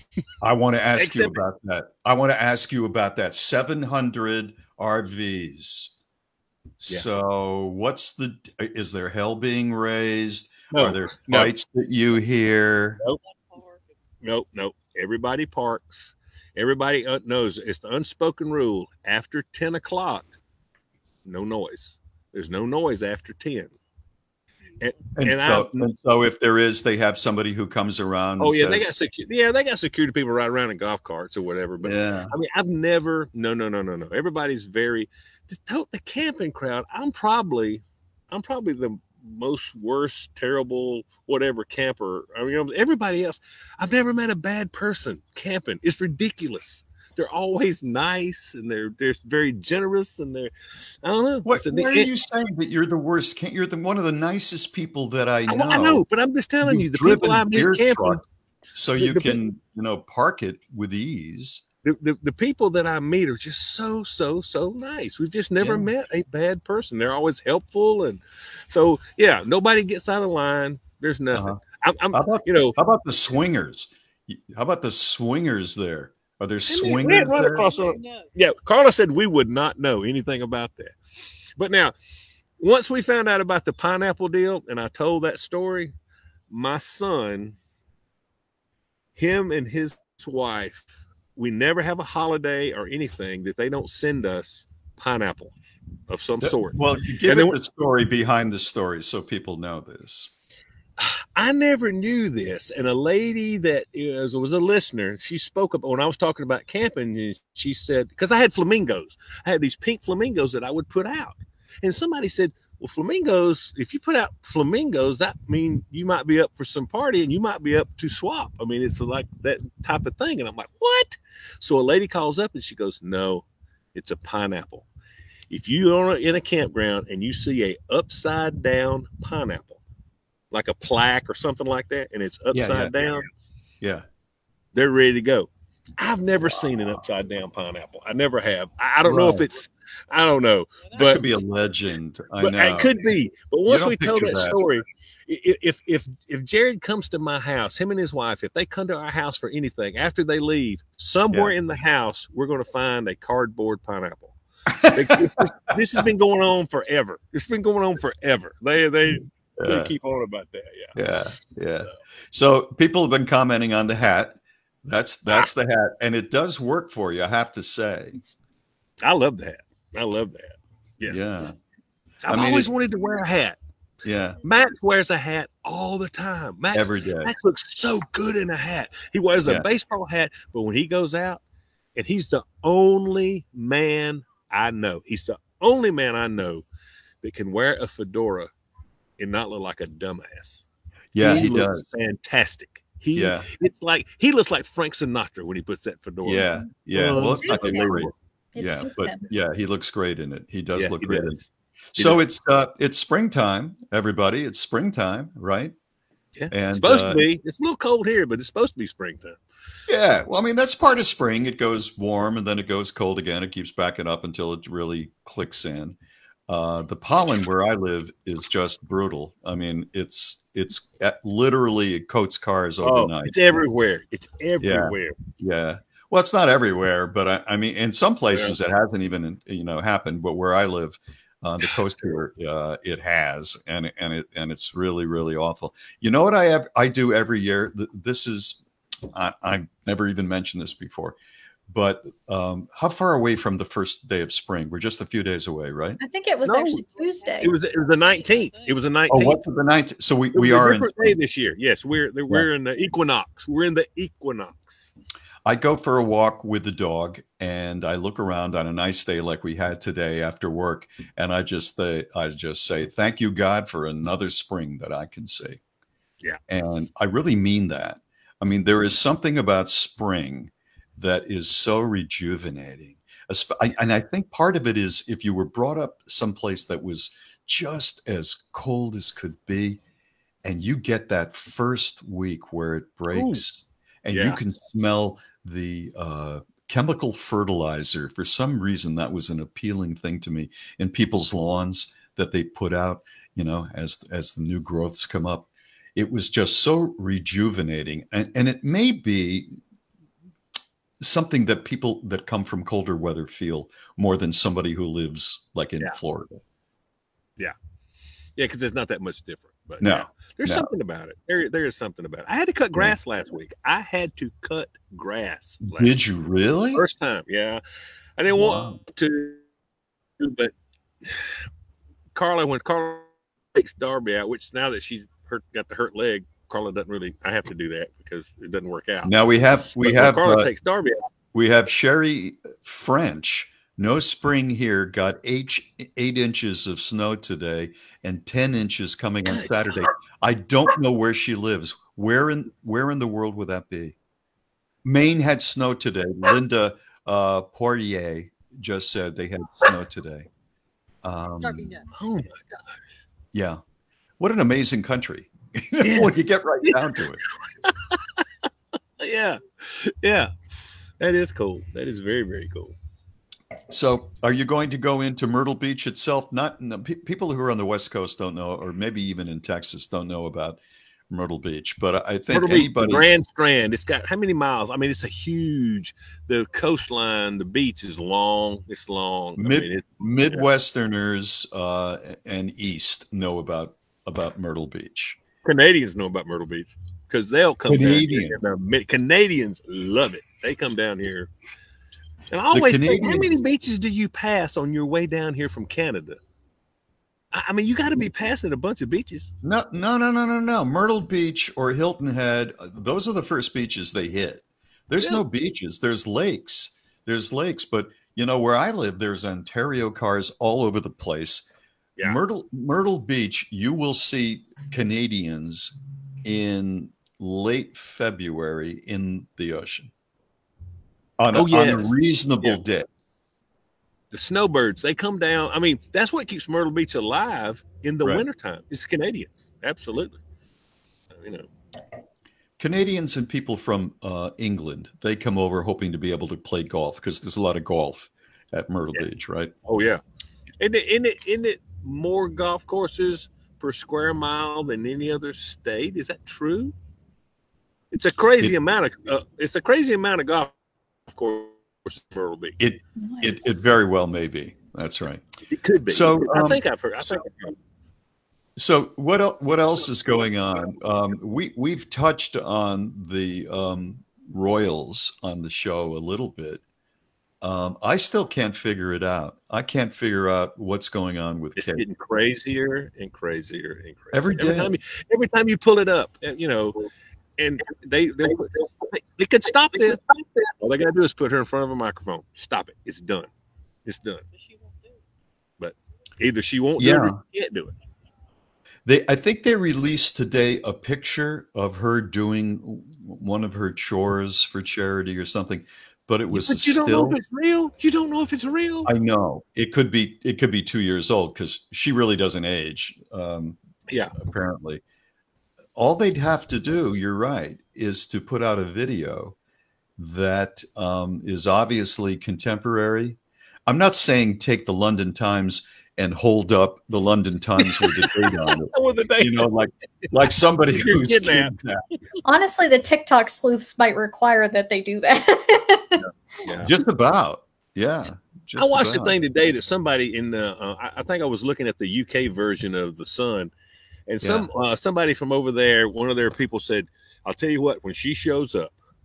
I want to ask you about that. I want to ask you about that. 700 RVs. So what's the is there hell being raised? No, Are there no. fights that you hear? Nope, nope. Nope. Everybody parks. Everybody uh, knows it's the unspoken rule. After 10 o'clock, no noise. There's no noise after 10. And, And so, and so if there is, they have somebody who comes around. Oh, and yeah, they got security. Yeah, they got security people right around in golf carts or whatever. But yeah. I mean, I've never, no, no, no, no, no. Everybody's very, just the camping crowd, I'm probably, I'm probably the most worst, terrible, whatever camper. I mean, everybody else, I've never met a bad person camping. It's ridiculous. They're always nice and they're they're very generous and they're I don't know. What, a- why are you saying that you're the worst? Can't you're the one of the nicest people that I I, know? I know, but I'm just telling you, You've the people I meet camping, truck so you the- can you know park it with ease. The, the, the people that I meet are just so, so, so nice. We've just never Yeah. met a bad person. They're always helpful. And so, yeah, nobody gets out of line. There's nothing. Uh-huh. I'm, I'm, How about you know, how about the swingers? How about the swingers there? Are there I we swingers had run there? across one- yeah, Carla said we would not know anything about that. But now, once we found out about the pineapple deal and I told that story, my son, him and his wife, we never have a holiday or anything that they don't send us pineapple of some sort. Well, you give And it the story behind the story so people know this. I never knew this. And a lady that is, was a listener, she spoke up when I was talking about camping. and She said, because I had flamingos, I had these pink flamingos that I would put out. And somebody said, well, flamingos, if you put out flamingos, that mean you might be up for some party and you might be up to swap. I mean, it's like that type of thing. And I'm like, what? So a lady calls up and she goes, no, it's a pineapple. If you are in a campground and you see a upside down pineapple, like a plaque or something like that, and it's upside yeah. down, Yeah. they're ready to go. I've never seen an upside down pineapple. I never have. I I don't know if it's, I don't know, That but could be a legend. I but know. it could be. But once we tell that, that. story, if if if Jared comes to my house, him and his wife, if they come to our house for anything after they leave, somewhere in the house we're going to find a cardboard pineapple. This has been going on forever. It's been going on forever. They they they keep on about that. Yeah. Yeah, yeah. So people have been commenting on the hat. That's that's the hat, and it does work for you. I have to say. I love that. I love that. Yeah. Yeah, I've I mean, always wanted to wear a hat. yeah. Max wears a hat all the time. Max, Every day. Max looks so good in a hat. He wears a Yeah. baseball hat, but when he goes out, and he's the only man I know, he's the only man I know that can wear a fedora and not look like a dumbass. Yeah, he looks does. Fantastic. He, Yeah, it's like he looks like Frank Sinatra when he puts that fedora. yeah, on. yeah. Well, it's not suits the him. great. It Yeah, but him. yeah, he looks great in it. He does Yeah, look he great. does. So does. it's uh it's springtime, everybody. It's springtime, right? Yeah, And, it's supposed uh, to be. It's a little cold here, but it's supposed to be springtime. Yeah. Well, I mean, that's part of spring. It goes warm and then it goes cold again. It keeps backing up until it really clicks in. Uh, the pollen where I live is just brutal. I mean, it's it's at, literally it coats cars Oh, overnight. it's everywhere. It's everywhere. Yeah. Well, it's not everywhere, but I, I mean, in some places it hasn't even you know happened. But where I live, uh, the coast here, uh, it has, and and it and it's really really awful. You know what I have I do every year. This is I, I've never even mentioned this before, but um, how far away from the first day of spring? We're just a few days away, right? I think it was No. actually Tuesday. It was it was the nineteenth. It was the nineteenth. Oh, nineteenth. what's the ninth? So we, It was we a are in. different day this year. Yes, we're we're in the equinox. We're in the equinox. I go for a walk with the dog and I look around on a nice day like we had today after work and I just say I just say thank you God for another spring that I can see. Yeah. And I really mean that. I mean there is something about spring that is so rejuvenating. And I think part of it is if you were brought up someplace that was just as cold as could be and you get that first week where it breaks and you can smell the uh, chemical fertilizer. For some reason, that was an appealing thing to me in people's lawns that they put out. You know, as as the new growths come up, it was just so rejuvenating, and and it may be something that people that come from colder weather feel more than somebody who lives like in Yeah. Florida. Yeah, yeah, because it's not that much different. But No, yeah, there's no. something about it. There, there is something about it. I had to cut grass last week. I had to cut grass. Last Did you really? First time, yeah. I didn't want to, but Carla, when Carla takes Darby out, which now that she's hurt, got the hurt leg, Carla doesn't really. I have to do that because it doesn't work out. Now we have we But have Carla uh, takes Darby out. we have Sherry French. No spring here. Got eight eight inches of snow today and ten inches coming on Saturday. I don't know where she lives. Where in where in the world would that be? Maine had snow today. Linda uh, Poirier just said they had snow today. Um, Oh my gosh! yeah, what an amazing country. when you get right down to it. Yeah, yeah. That is cool. That is very very cool. So, are you going to go into Myrtle Beach itself? Not no, pe- people who are on the West Coast don't know, or maybe even in Texas don't know about Myrtle Beach. But I think Myrtle Beach. Grand Strand. It's got how many miles? I mean, it's a huge. The coastline, the beach is long. It's long. I Mid- mean, it, Midwesterners uh, and East know about about Myrtle Beach. Canadians know about Myrtle Beach because they'll come Canadians. down here. Canadians love it. They come down here. And I always think, how many beaches do you pass on your way down here from Canada? I I mean, you got to be passing a bunch of beaches. No, no, no, no, no, no. Myrtle Beach or Hilton Head; uh, those are the first beaches they hit. There's Yeah. no beaches. There's lakes. There's lakes, but you know where I live, there's Ontario cars all over the place. Yeah. Myrtle Myrtle Beach, you will see Canadians in late February in the ocean on a, Oh, on a yes. reasonable Yeah. day. The snowbirds, they come down. I mean, that's what keeps Myrtle Beach alive in the Right. wintertime. It's Canadians. Absolutely. You know, Canadians and people from uh, England, they come over hoping to be able to play golf because there's a lot of golf at Myrtle Yeah. Beach, right? oh, yeah. Isn't it, isn't, it, isn't it more golf courses per square mile than any other state? Is that true? It's a crazy It- amount of uh, it's a crazy amount of golf courses in Myrtle Beach. It it it very well may be. That's right. It could be. So, I um, think I've heard. I think I've heard. So what el- what else is going on? Um, we we've touched on the um, Royals on the show a little bit. Um, I still can't figure it out. I can't figure out what's going on with It's Kate. getting crazier and crazier and crazier Every day. time you, every time you pull it up, uh, you know, and they they they could stop this. All they gotta do is put her in front of a microphone. Stop it. It's done. It's done. She won't do it. Either she won't do Yeah. it or she can't do it. They, I think they released today a picture of her doing one of her chores for charity or something, but it was but you don't know still. if it's real. You don't know if it's real. I know it could be. It could be two years old because she really doesn't age. Um, Yeah. apparently. All they'd have to do, you're right, is to put out a video that um, is obviously contemporary. I'm not saying take the London Times and hold up the London Times with the date on it. With the day- You know, like like somebody who's kidnapped. kidnapped. Honestly, the TikTok sleuths might require that they do that. yeah. Just about, yeah. I watched about. a thing today that somebody in the uh, I, I think I was looking at the UK version of the Sun, and some uh, somebody from over there, one of their people said, "I'll tell you what, when she shows up,